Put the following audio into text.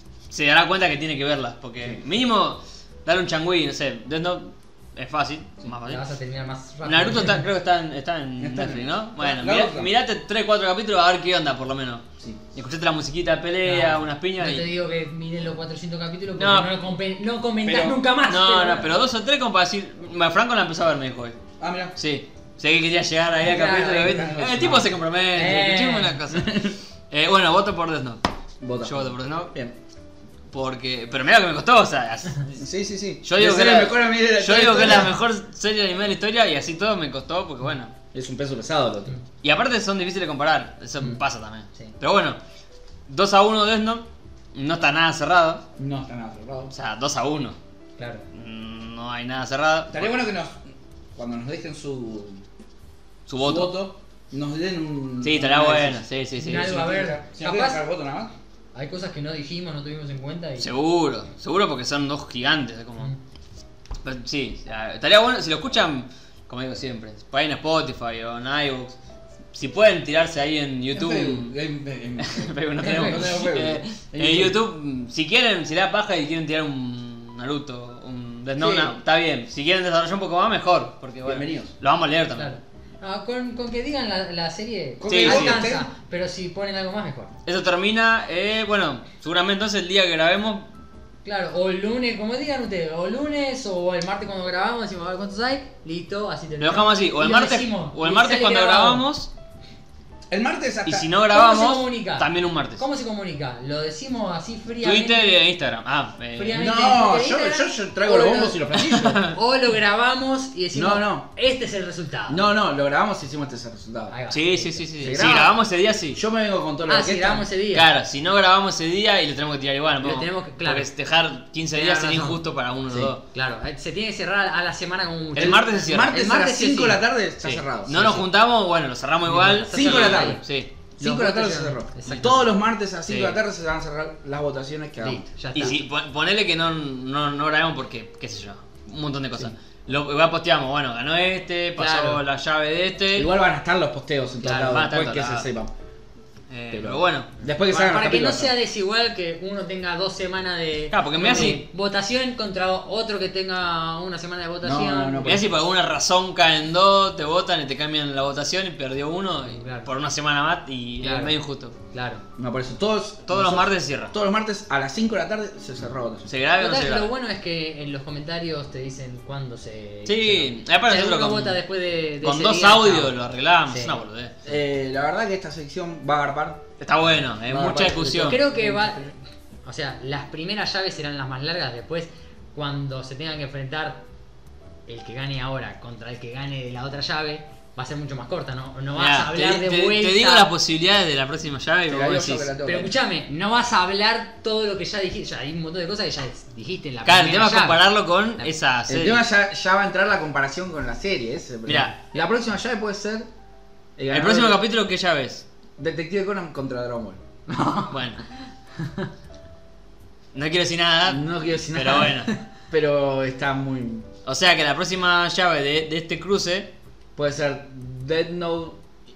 se dará cuenta que tiene que verlas. Porque mínimo, dar un changüí, no sé, Death Note es fácil, más La vas a fácil. terminar más rápido. Naruto está- creo que está en, está en Está en- Netflix, ¿no? está- Bueno, la mirá- otra. mirate 3, 4 capítulos a ver qué onda, por lo menos. sí. Escuchaste la musiquita de pelea, No, unas piñas No y... te digo que miren los 400 capítulos porque No. no, lo compen- no comentás Pero- nunca más. No, no, pero dos o tres como para decir... Franco la empezó a ver, me dijo hoy. Ah, mira. Sí. Sé que quería llegar ahí al Claro, capítulo, ¿viste? claro, Eh, sí, el tipo no. se compromete, Eh. escuchemos una cosa. Eh, bueno, voto por Death Note. Vota. Yo voto por Death Note. Bien. Porque... Pero mira lo que me costó, o sea... as- Sí, sí, sí. Yo digo De que ser la- el mejor amigo de la- Yo digo que es toda la la- mejor serie de anime de la historia y así todo me costó porque bueno... Es un peso pesado el otro. Y aparte son difíciles de comparar, eso Mm. pasa también. Sí. Pero bueno, 2 a 1 Death Note, no está nada cerrado. No está nada cerrado. O sea, 2 a 1. Claro. Mm, No hay nada cerrado. Estaría bueno que nos. Cuando nos dejen su. Su voto. nos den un. Sí, estaría un bueno. análisis. Sí, sí, sí. Algo a ver. Si nos dejan Capaz el voto nada más. hay cosas que no dijimos, no tuvimos en cuenta y. Seguro, seguro porque son dos gigantes. es Mm. Como... Pero sí, o sea, estaría bueno. Si lo escuchan, como digo siempre, por ahí en Spotify o en iVoox, si pueden tirarse ahí en YouTube. En Facebook, en- en- en- Facebook no En tenemos. Facebook, no tenemos Eh, Facebook. En En YouTube, mm, si quieren, si da paja y quieren tirar un Naruto, un Death Note, Sí. no, está bien. Si quieren desarrollar un poco más, mejor. Porque bueno, Bienvenidos. lo vamos a leer también. Claro. Ah, con, con que digan la, la serie Con que digan alcanza, usted. pero si ponen algo más mejor. Eso termina, eh, bueno, seguramente entonces el día que grabemos Claro, o el lunes, como digan ustedes, o el lunes o el martes cuando grabamos, decimos a ver cuántos hay, listo, así Lo terminamos. dejamos así, o Y el lo martes, decimos, o el y martes sale cuando grabado. grabamos, El martes hasta. y si no grabamos, comunica? también un martes. ¿Cómo se comunica? ¿Lo decimos así fríamente? Twitter e Instagram. Ah, eh, Fríamente No, en yo, Instagram, yo, yo traigo o los lo- bombos y los platillos. O lo grabamos y decimos, No, no. este es el resultado. No, no, lo grabamos y hicimos este resultado. Ahí va. sí, sí, sí, sí. Se Si graba. grabamos ese día, sí. Yo me vengo con todo lo Ah, que si grabamos ese día. Claro, si no grabamos ese día y lo tenemos que tirar igual, no Lo podemos- tenemos que- claro. Porque dejar 15 Tenés días sería razón. injusto para uno o Sí. dos. Claro, eh, se tiene que cerrar a la semana como mucho. El martes se cierra. Martes este El a martes las 5 sí. de la tarde está Sí. cerrado. No nos juntamos, bueno, lo cerramos Sí, igual. está Cinco de la cerrado. tarde. Sí. 5 Los de la tarde votos se se cerró. van- exacto. Todos los martes a las 5 de Sí. la tarde se van a cerrar las votaciones que hagamos. Listo, ya Y está. si pon- ponele que no, no, no grabemos porque, qué sé yo, un montón de cosas. Lo igual posteamos, bueno, ganó este, pasó Claro. la llave de este. Igual van a estar los posteos en todos Claro, van a lados estar en después que se todos sepan. eh, pero bueno. Después que se para hagan para los que no capítulos. sea desigual que uno tenga dos semanas de, Claro, porque mirá de si- votación contra otro que tenga una semana de votación. No, no, no, Mirá si por alguna razón caen dos, te votan y te cambian la votación y perdió uno y Claro. por una semana más y Claro. es medio injusto. Claro. No, por eso todos, Todos los nosotros- martes se cierra. Todos los martes a las 5 de la tarde se cerró la votación. ¿Se grabe o no Total, se lo grabe? bueno es que en los comentarios te dicen cuándo se. Sí, se- es para si nosotros alguno con- vota después de, de Con ese dos día, audios chao. lo arreglamos, Sí. es una boludez. Eh, la verdad que esta sección va a agarpar. Está bueno, es No, mucha aparte, discusión. Creo que va. O sea, las primeras llaves serán las más largas. Después, cuando se tengan que enfrentar el que gane ahora contra el que gane de la otra llave, va a ser mucho más corta. No, no vas Mirá, a hablar te, de te- te vuelta. digo las posibilidades de la próxima llave y Te vos la digo yo decís. que la tengo. pero escúchame, no vas a hablar todo lo que ya dijiste. Ya hay un montón de cosas que ya dijiste en la Claro, el tema primera es llave. compararlo con La- esa El serie. tema ya, ya va a entrar la comparación con la serie. ese es el problema. Mirá. La próxima llave puede ser. eh, El ganador próximo de- capítulo, ¿qué llave es? Detective Conan contra Dragon Ball. Bueno, No quiero decir nada. No quiero decir Ah, Pero nada. bueno. Pero está muy. O sea que la próxima llave de, de este cruce Puede ser Dead Note